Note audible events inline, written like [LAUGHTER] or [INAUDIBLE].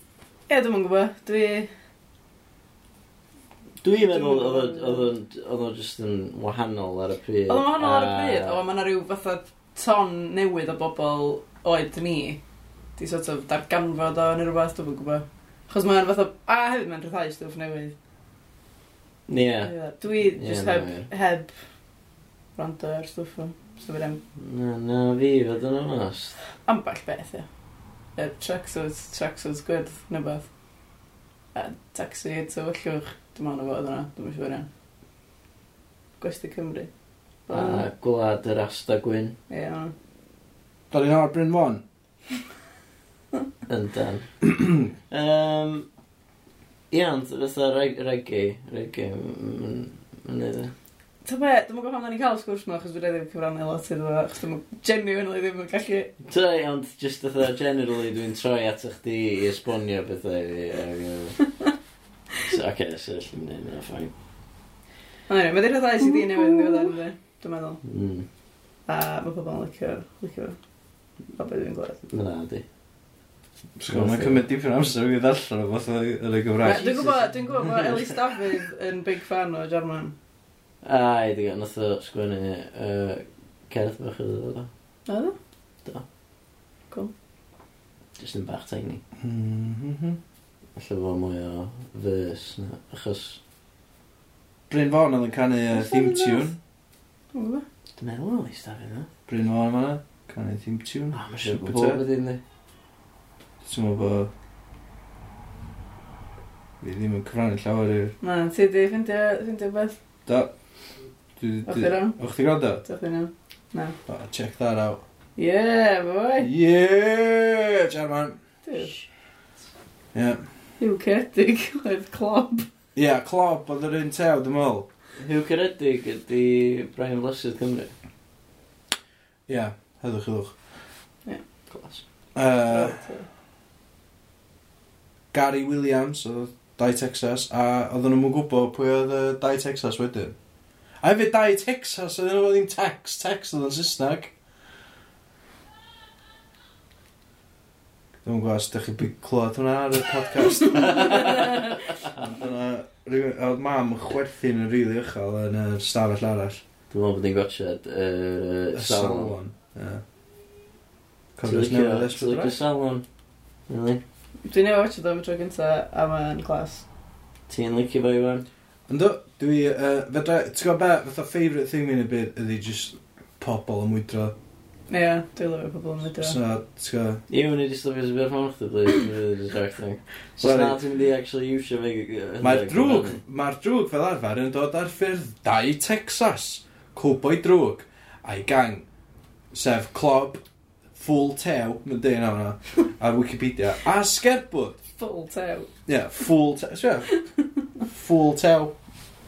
Ie, dwi'n meddwl gwybod. Dwi... dwi'n meddwl oedd o- oedd o'n oedd o'n just yn wahanol ar y pryd. Oedd o'n wahanol ar y a- pryd, o, mae yna rhyw fatha ton newydd o bobl oed ni. Di sort of darganfod o neu rhywbeth, dwi'n gwybod. Chos mae'n fatha... A hefyd mae'n rhyddhau stwff newydd. Ie. Ie, Dwi Ie, just na, heb... ie. heb... Rando ar stwff o. Stwff o Na, na fi, fod yn onast. amball beth, ie. Y tracksuits, tracksuits gwyrdd, neu beth. A taxi, tywyllwch, dim ond o fod yna, dim ond siwr iawn. Gwesti Cymru. A gwlad yr Asta Gwyn Ie, iawn. Da ni'n awr Bryn Mawr. yn [CLEARS THROAT] dan. um, Ie, ond fatha reg- reggae, reggae, yn neud e. Ta be, dwi'n gwybod pan o'n i'n cael sgwrs yma, achos dwi'n edrych cyfrannu lot iddo fo, achos dwi'n genuinely ddim yn gallu... Trai, ond just fatha generally dwi'n troi at chdi i esbonio bethau i fi. ag, yy, So, oce, okay, so allan ni wneud yna, ffain. Ond anyway, mae di'r rhaid sydd i newydd yn ddiweddar, ynddi, dwi'n meddwl. Mm, A mae pobl yn licio, licio fo. O beth dwi'n gweld. na, di. Sgol, mae'n cymryd dipyn o amser i ddarllen o fath yn y Na, Gymraeg. Dwi'n gwybod, dwi'n gwybod bod Elis Dafydd yn big fan o Jarman. A, i di gael, nath o sgwennu yy, cerdd bach iddo fo, do. Na, ddo? Just yn bach tiny. Mhm. Alla fo mwy o verse, na, achos Bryn Mawr oedd yn canu uh, theme tune. Dwi'n gwybod. Dwi'n meddwl o'n eistedd yna. Bryn Mawr yma, canu theme tune. A, mae'n siŵr bod Bwyta. pob ydy'n di. Ti'n meddwl bod... Fi ddim yn cyfrannu llawer i'r... Na, ti di ffindio, ffindio beth? Da. Dwi- O'ch dwi- chdi rawn? O'ch ti'n gwrando? Dach chi'n iawn? Oh, check that out. Yeah, boy! Yeah, German. Dude, Yeah. Yw cedig [LAUGHS] oedd clob. Yeah, Clob oedd yr un tew, dim ôl. Hw Caredig ydi Brian Blessed Cymru. Yeah, heddwch, heddwch. Glas. Uh, Gary Williams oedd Dai Texas, a oedden nhw'n gwybod pwy oedd yy, Dai Texas wedyn. A hefyd Dai Texas, oedden nhw ddim Tex, Tex oedd yn Saesneg. Dwi'n gwybod os ydych chi wedi clywed hwnna ar y [LAUGHS] podcast. Ond Dyna, rywun- oedd mam yn chwerthin yn rili uchel yn y stafell arall. Dwi'n meddwl bod ni'n gotchad yr Y salon. salon. Ti'n Cofres licio- newydd ti'n licio ysbryd. salon? Really? Dwi'n ei watch o am y tro gynta a mae'n glas. Ti'n licio fo Iwan? Ynddo, dwi, uh, fedra, ti'n gwybod be, fatha favourite thing mi'n y byd ydi just pobl yn mwydro. Ie, dwi'n lyfio pobl yn mynd So, ti'n gwybod, Iwan, i di stopio sy'n byr ffôn chdi, please. Dwi'n really distracting. Os Sorry. na ti'n mynd i actually iwsio fe... yy, mae'r yy, drwg, cyfrannu. mae'r drwg fel arfer yn dod ar ffyrdd dau Texas. Cowboy drwg, a'i gang, sef clob, full tew, mae'n dweud yna hwnna, ar Wikipedia, a sgerbwd. Full tew. Ie, yeah, full tew, ti'n gwybod? Full tew.